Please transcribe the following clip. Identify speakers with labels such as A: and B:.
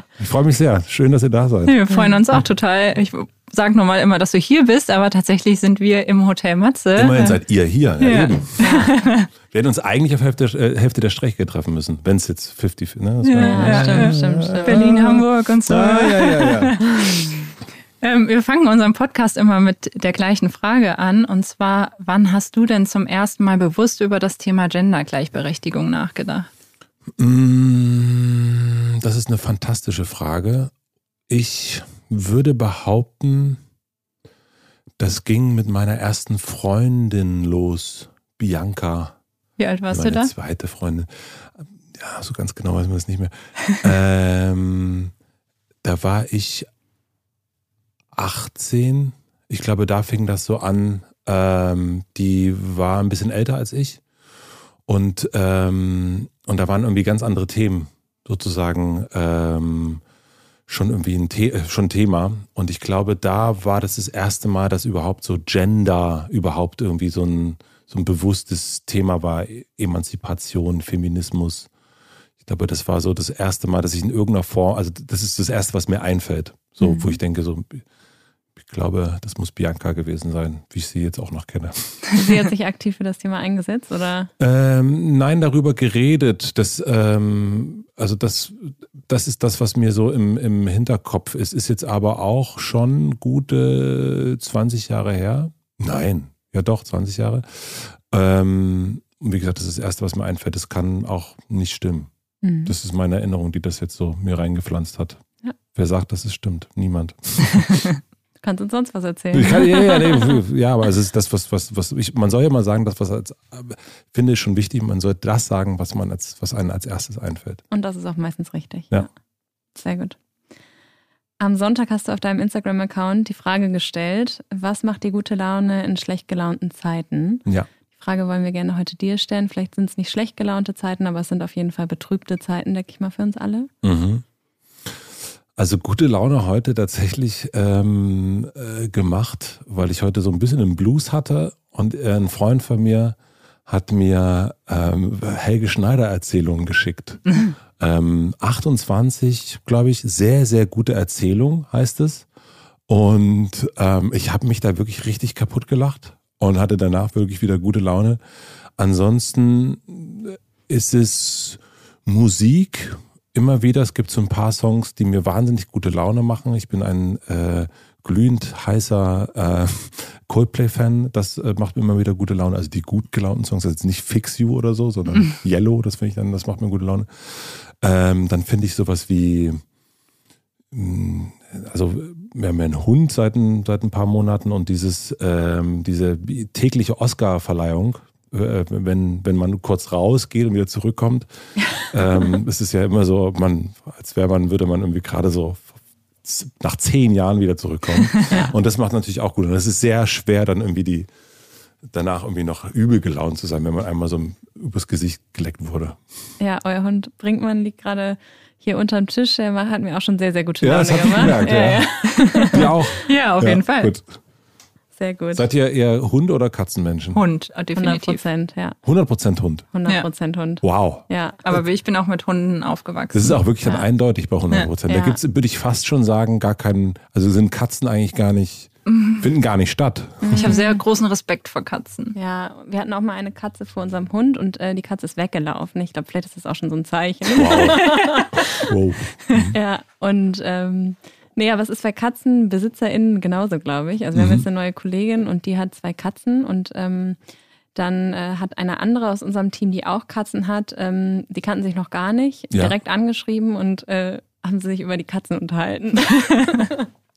A: Ich freue mich sehr. Schön, dass ihr da seid.
B: Wir freuen uns auch total. Ich sage nochmal immer, dass du hier bist, aber tatsächlich sind wir im Hotel Matze.
A: Immerhin seid ihr hier. Ja, ja. Eben. Wir hätten uns eigentlich auf Hälfte, äh, Hälfte der Strecke treffen müssen, wenn es jetzt 50, ne?
B: ja, ja, stimmt, stimmt, stimmt. Berlin, Hamburg und so.
A: Ah, ja, ja, ja.
B: ähm, wir fangen unseren Podcast immer mit der gleichen Frage an. Und zwar, wann hast du denn zum ersten Mal bewusst über das Thema Gendergleichberechtigung nachgedacht?
A: Mm, das ist eine fantastische Frage. Ich würde behaupten, das ging mit meiner ersten Freundin los, Bianca.
B: Wie alt warst du da?
A: Zweite Freundin. Ja, so ganz genau weiß man es nicht mehr. ähm, da war ich 18. Ich glaube, da fing das so an. Ähm, die war ein bisschen älter als ich. Und, ähm, und da waren irgendwie ganz andere Themen sozusagen ähm, schon irgendwie ein The äh, schon Thema. Und ich glaube, da war das das erste Mal, dass überhaupt so Gender überhaupt irgendwie so ein, so ein bewusstes Thema war. Emanzipation, Feminismus. Ich glaube, das war so das erste Mal, dass ich in irgendeiner Form, also das ist das erste, was mir einfällt. So, mhm. wo ich denke, so, ich glaube, das muss Bianca gewesen sein, wie ich sie jetzt auch noch kenne.
C: Sie hat sich aktiv für das Thema eingesetzt, oder?
A: Ähm, nein, darüber geredet. Das, ähm, also das, das ist das, was mir so im, im Hinterkopf ist. Ist jetzt aber auch schon gute 20 Jahre her. Nein, ja doch, 20 Jahre. Ähm, und wie gesagt, das ist das Erste, was mir einfällt. Das kann auch nicht stimmen. Mhm. Das ist meine Erinnerung, die das jetzt so mir reingepflanzt hat. Ja. Wer sagt, dass es stimmt? Niemand.
C: kannst uns sonst was erzählen.
A: Kann, ja, ja, nee, ja, aber es ist das, was, was, was ich, man soll ja mal sagen, das, was als, finde ich schon wichtig, man soll das sagen, was man als, was einem als erstes einfällt.
C: Und das ist auch meistens richtig.
A: Ja. ja.
C: Sehr gut. Am Sonntag hast du auf deinem Instagram-Account die Frage gestellt, was macht dir gute Laune in schlecht gelaunten Zeiten?
A: Ja.
C: Die Frage wollen wir gerne heute dir stellen. Vielleicht sind es nicht schlecht gelaunte Zeiten, aber es sind auf jeden Fall betrübte Zeiten, denke ich mal, für uns alle.
A: Mhm. Also gute Laune heute tatsächlich ähm, äh, gemacht, weil ich heute so ein bisschen einen Blues hatte und äh, ein Freund von mir hat mir ähm, Helge Schneider Erzählungen geschickt. ähm, 28, glaube ich, sehr, sehr gute Erzählung heißt es. Und ähm, ich habe mich da wirklich richtig kaputt gelacht und hatte danach wirklich wieder gute Laune. Ansonsten ist es Musik, immer wieder. Es gibt so ein paar Songs, die mir wahnsinnig gute Laune machen. Ich bin ein äh, glühend heißer äh, Coldplay-Fan. Das äh, macht mir immer wieder gute Laune. Also die gut gelaunten Songs, also nicht Fix You oder so, sondern mhm. Yellow, das finde ich dann, das macht mir gute Laune. Ähm, dann finde ich sowas wie, mh, mm, also wir haben ja einen Hund seit ein, seit ein paar Monaten und dieses, ähm, diese tägliche Oscar-Verleihung, äh, wenn, wenn man kurz rausgeht und wieder zurückkommt, ähm, es ist ja immer so, man, als wäre man, würde man irgendwie gerade so nach zehn Jahren wieder zurückkommen. Und das macht natürlich auch gut. Und es ist sehr schwer, dann irgendwie die danach irgendwie noch übel gelaunt zu sein, wenn man einmal so übers Gesicht geleckt wurde.
C: Ja, euer Hund Brinkmann liegt gerade hier unterm Tisch. Er hat mir auch schon sehr, sehr gute Laune ja, das gemacht. Gemerkt, ja, ja.
A: ja. ja auch.
B: Ja, auf jeden Fall. Gut.
C: Sehr gut.
A: Seid ihr eher Hund- oder Katzenmenschen?
B: Hund, äh, definitiv. 100
C: Prozent, ja.
A: 100 Prozent Hund?
C: 100 Prozent Hund.
A: Wow.
B: Ja. Aber ich bin auch mit Hunden aufgewachsen.
A: Das ist auch wirklich dann eindeutig bei 100 Prozent. Da gibt es, würde ich fast schon sagen, gar keinen, also sind Katzen eigentlich gar nicht finden gar nicht statt.
B: Ich habe sehr großen Respekt vor Katzen.
C: Ja, wir hatten auch mal eine Katze vor unserem Hund und äh, die Katze ist weggelaufen. Ich glaube, vielleicht ist das auch schon so ein Zeichen.
A: Wow. wow.
C: Ja, und ähm, Nee, aber es ist bei KatzenbesitzerInnen genauso, glaube ich. Also wir mhm. haben jetzt eine neue Kollegin und die hat zwei Katzen und ähm, dann äh, hat eine andere aus unserem Team, die auch Katzen hat, ähm, die kannten sich noch gar nicht, ja. direkt angeschrieben und äh, haben sie sich über die Katzen unterhalten.